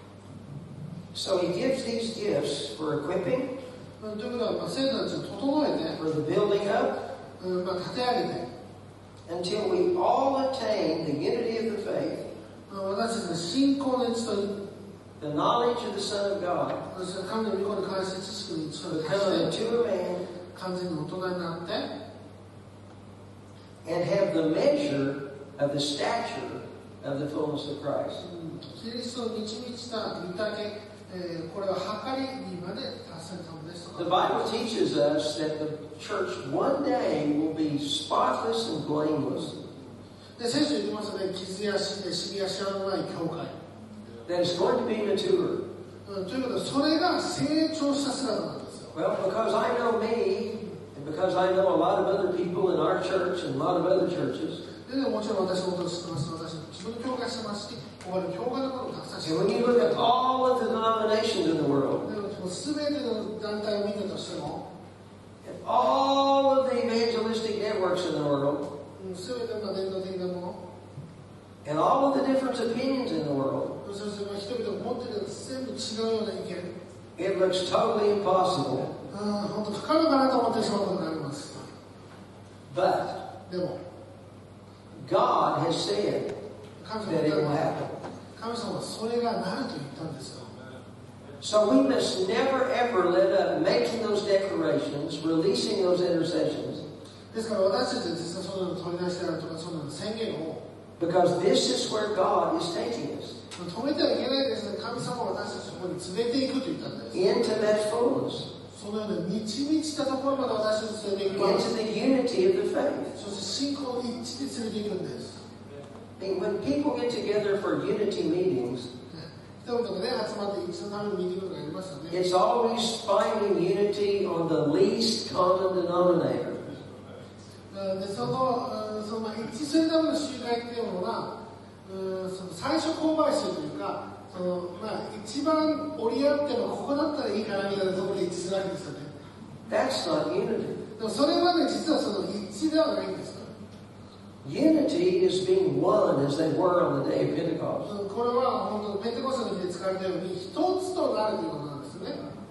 So he gives these gifts for equipping, まあということは、まあ、生徒たちを整えて、 for the building up, うんまあ、立て上げて、 until we all attain the unity of the faith, まあ私たちの信仰の一と、 the knowledge of the Son of God, 私たちの神の御子に関して知識の一とで達 come して、 unto a man, 完全に大人になって、 and have the measure of the stature of the fullness of Christ. キリストを導いた御岳、えーこれは計りにまで達せるためですと The か。 Bible teaches us that the church one day will be spotless and blameless, で、聖書言ってますよね、傷やしえーシビアシワのない教会。 that it's going to be mature. うん、ということは、それが成長した姿なんですよ。 Well, because I know me, and because I know a lot of other people in our church and a lot of other churches, で、でももちろん私のことを知ってます。私、自分の教会してますし、他の教会のこともたくさん知 and って when ま you look す。at all of the denominations in the world, でも全ての団体を見たとしても、 and all of the evangelistic networks in the world, うん全ての伝統的なも and all of the different opinions in the world, の、そして人々が持っている全部違うような意見、 it looks totally impossible. うん、本当不可能かなと思ってしまうことになります。 But でも、 God has said 神様 that it will は happen. 神様はそれがなると言ったんですよ。 So we must never ever let up making those declarations, releasing those intercessions, ですから私たちは実際そういうのを取り出したりとか、そういうのの宣言を because this is where God is taking us. 止めてはいけないですね。神様は私たちをここに連れていくと言ったんです。 into that fullness, そのような満ち満ちたところまで私たちを連れていきま into す。 the unity of the faith. そして信仰の一致で連れていくんです。 I mean, when people get together for unity meetings, 人々がね、集まって一度ために見てくるのがありましたね。 it's always finding unity on the least common denominator. うんで、その、うんそのまあ一致するための集会っていうのは、うんその最初購買集というか、そのまあ、一番折り合ってもここだったらいいかなみたいなところで一致するわけですよね。 That's not unity. でもそれはね、実はその一致ではないんですよ。 Unity is being one as they were on the day of Pentecost. うんこれは本当ペンテコステの日で使われたように一つとなるということなんですね。